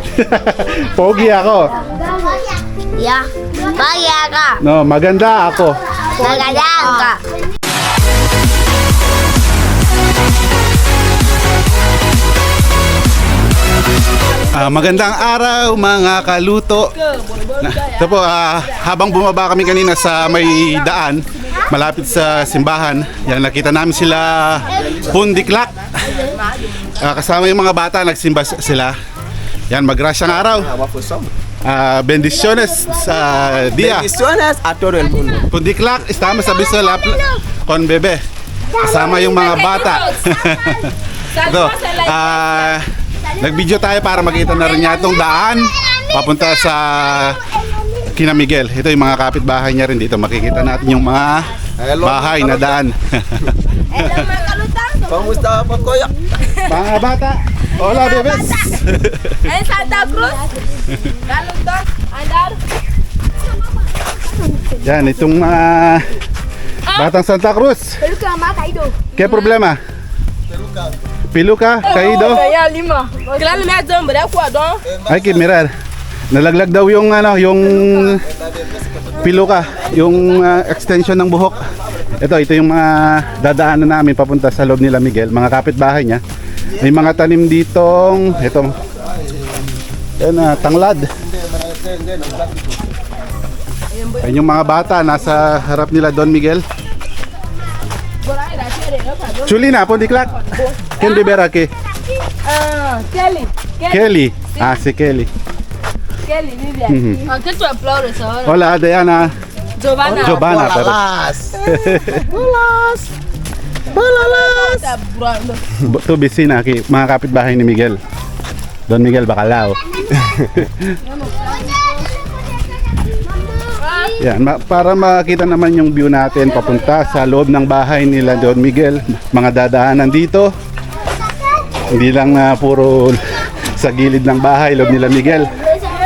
Pogi ako. Ya. Bagay ka. No, maganda ako. Nagadaan ka. Ah, magandang araw mga kaluto. Na, ito po, ah, habang bumaba kami kanina sa may daan, malapit sa simbahan, yan nakita namin sila pundiklak. Ah, kasama yung mga bata, nagsimba sila. Yan, magrasyang araw. Ah, bendiciones sa dia. Bendiciones a todo el mundo. Pundiklak, estamos sa Bisola con bebe. Kasama yung mga bata. Ito, ah, nag-video tayo para makita na rin niya itong daan papunta sa Kina Miguel. Ito yung mga kapitbahay niya rin dito. Makikita natin yung mga bahay na daan. Kamusta pa kuya? mga bata, hola bebes! Santa Cruz. Galutón. Andar. Yan, itong mga batang Santa Cruz. Que mamá caído. Kaya problema? Piluka, kaido. Kaya lima. Claro, me adzon, bere ko don. Ay, kid, mirar. Nalaglag daw yung ano, yung piluka, yung ah, extension ng buhok. Ito, ito yung mga dadaanan namin papunta sa loob nila Miguel, mga kapitbahay niya. May mga tanim ditong, ito, yan, ah, tanglad. Yan yung mga bata, nasa harap nila Don Miguel. Chulina, pondiklak. Ken bibera ke? Ah, Kelly. Kelly. Ah, si Kelly. Kelly, Vivian. Mhm. Ah, que tu aplaudes ahora. Hola, Diana. Giovanna. Giovanna. pero- Balalas. Está burlando. Ito bisina, ki, mga kapitbahay ni Miguel. Don Miguel Bacalao. Yan, ma- para makita naman yung view natin papunta sa loob ng bahay nila Don Miguel. Mga dadaanan dito. Hindi lang na puro sa gilid ng bahay, loob nila Miguel.